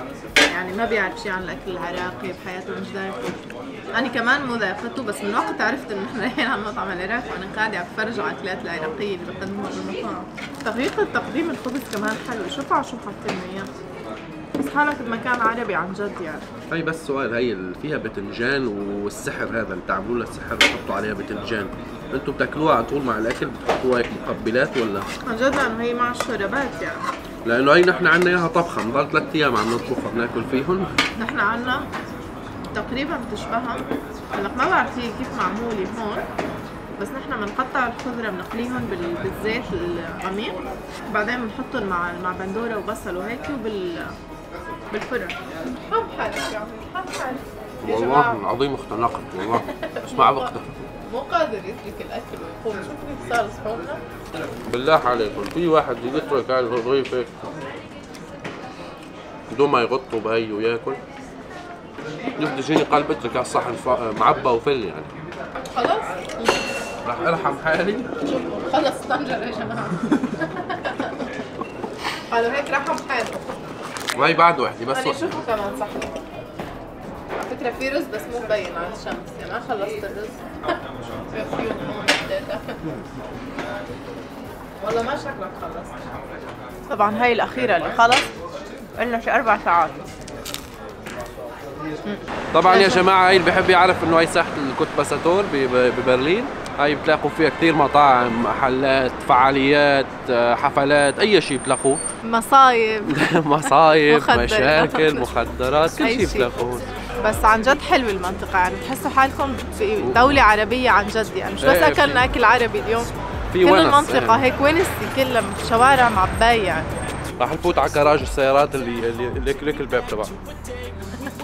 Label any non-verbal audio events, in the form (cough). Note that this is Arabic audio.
يعني ما بيعرف شيء عن الأكل العراقي بحياته مش ذايقه أنا كمان مو ذايقته بس من وقت عرفت إنه نحن رايحين على المطعم العراقي وأنا قاعدة عم بتفرج على الاكلات العراقية اللي بقدموها بالمطاعم طريقه تقديم الخبز كمان حلوة شوفوا على شو حاطين اياه بس حالك بمكان عربي عن جد يعني. هي بس سؤال هي فيها باذنجان والسحر هذا اللي بتعملوا لها السحر بتحطوا عليها باذنجان أنتم بتاكلوها على طول مع الأكل بتحطوها هيك مقبلات ولا؟ عن جد لأنه هي مع الشوربات يعني. لأنه هي نحن عندنا إياها طبخة بنضل ثلاث أيام عم نطبخها بناكل فيهم. نحن عنا تقريبا بتشبهها هلأ ما بعرف هي كيف معمولة هون بس نحن بنقطع الخضرة بنقليهم بال- بالزيت العميق بعدين بنحطهم مع مع بندورة وبصل وهيك وبال بالفرن. حب حالك يا عمي حب حالك. والله العظيم اختنقت والله. بس ما بقدر مو قادر يترك الأكل ويقوم. شوف كيف صار صحوننا. بالله عليكم في واحد يترك هاي الرغيف هيك. بدون ما يغطوا بهي وياكل. يبدي يجيني قلب اترك على الصحن معبى وفل يعني. خلاص؟ رح أرحم حالي. خلص طنجر يا جماعة. (laughs) قالوا هيك رحم حاله وهي بعد وحدي بس وحدة. شوفوا كمان صحن على فكرة في رز بس مو مبين على الشمس يعني ما خلصت الرز. (laughs) (laughs) والله ما شكلك خلصت. طبعا هاي الأخيرة اللي خلص. قلنا شي أربع ساعات. طبعا يا جماعة هاي اللي بحب يعرف إنه هاي ساحة الكوت باساتور ب- ب- ببرلين. هاي بتلاقوا فيها كثير مطاعم محلات فعاليات آه، حفلات أي شيء بتلاقوه (laughs) مصايب (laughs) مصايب مخدرات. مشاكل (laughs) مخدرات كل شيء. بتلاقوه بس عن جد حلوة المنطقة يعني بتحسوا حالكم في دولة عربية عن جد يعني مش بس إيه، أكلنا أكل عربي اليوم في كل المنطقة إيه. هيك ونستي كلها شوارع معباية يعني راح نفوت على كراج السيارات اللي اللي ليك ليك الباب تبعه